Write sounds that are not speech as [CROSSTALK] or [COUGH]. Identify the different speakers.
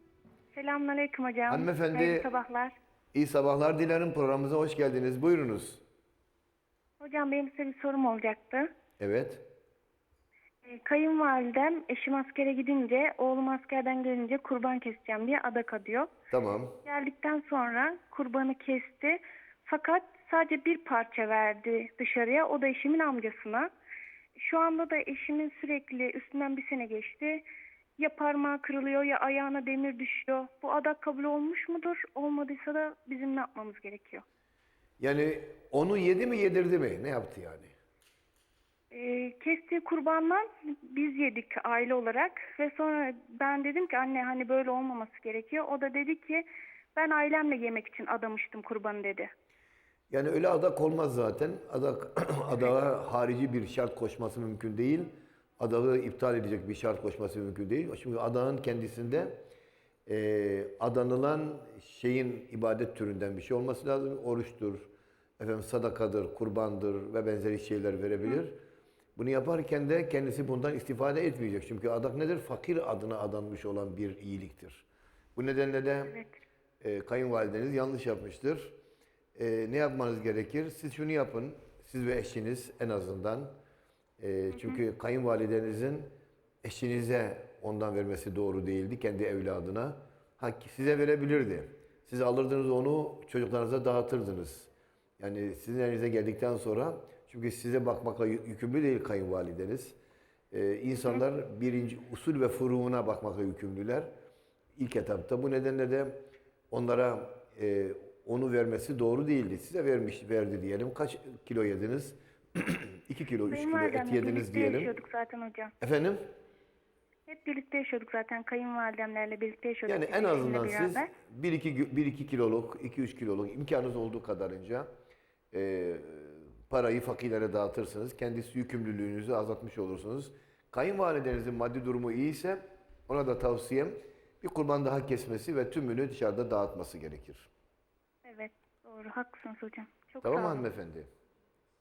Speaker 1: Selamünaleyküm hocam.
Speaker 2: Hanımefendi-
Speaker 1: Hayırlı sabahlar.
Speaker 2: iyi sabahlar dilerim. Programımıza hoş geldiniz. Buyurunuz.
Speaker 1: Hocam benim size bir sorum olacaktı.
Speaker 2: Evet.
Speaker 1: Ee, Kayınvalidem eşim askere gidince, oğlum askerden gelince kurban keseceğim diye adak adıyor.
Speaker 2: Tamam.
Speaker 1: Geldikten sonra kurbanı kesti. Fakat sadece bir parça verdi dışarıya. O da eşimin amcasına. Şu anda da eşimin sürekli üstünden bir sene geçti. Ya parmağı kırılıyor ya ayağına demir düşüyor. Bu adak kabul olmuş mudur? Olmadıysa da bizim ne yapmamız gerekiyor?
Speaker 2: Yani onu yedi mi yedirdi mi? Ne yaptı yani?
Speaker 1: Ee, kestiği kurbandan biz yedik aile olarak ve sonra ben dedim ki anne hani böyle olmaması gerekiyor. O da dedi ki ben ailemle yemek için adamıştım kurbanı dedi.
Speaker 2: Yani öyle adak olmaz zaten. Adak, [CLEARS THROAT] adağa harici bir şart koşması mümkün değil. Adağı iptal edecek bir şart koşması mümkün değil. Çünkü adağın kendisinde e, adanılan şeyin ibadet türünden bir şey olması lazım. Oruçtur, efendim sadakadır, kurbandır ve benzeri şeyler verebilir. Bunu yaparken de kendisi bundan istifade etmeyecek. Çünkü adak nedir? Fakir adına adanmış olan bir iyiliktir. Bu nedenle de
Speaker 1: Evet.
Speaker 2: e, kayınvalideniz yanlış yapmıştır. E, ne yapmanız gerekir? Siz şunu yapın, siz ve eşiniz en azından. E, çünkü kayınvalidenizin eşinize ondan vermesi doğru değildi, kendi evladına. Ha, size verebilirdi. Siz alırdınız onu, çocuklarınıza dağıtırdınız. Yani sizin elinize geldikten sonra, çünkü size bakmakla yü- yükümlü değil kayınvalideniz. E, insanlar birinci usul ve furuğuna bakmakla yükümlüler ilk etapta. Bu nedenle de onlara e, onu vermesi doğru değildi. Size vermiş verdi diyelim. Kaç kilo yediniz? [CLEARS THROAT] 2 kilo, 3 kilo et yediniz diyelim.
Speaker 1: yaşıyorduk zaten hocam.
Speaker 2: Efendim?
Speaker 1: Hep birlikte yaşıyorduk zaten kayınvalidemlerle birlikte yaşıyorduk.
Speaker 2: Yani en azından siz
Speaker 1: beraber.
Speaker 2: 1-2 1 2 kiloluk, 2-3 kiloluk imkanınız olduğu kadarınca e, parayı fakirlere dağıtırsınız. Kendisi yükümlülüğünüzü azaltmış olursunuz. Kayınvalidenizin maddi durumu iyiyse ona da tavsiyem bir kurban daha kesmesi ve tümünü dışarıda dağıtması gerekir.
Speaker 1: Doğru haklısınız hocam. Çok
Speaker 2: Tamam
Speaker 1: sağ olun.
Speaker 2: hanımefendi?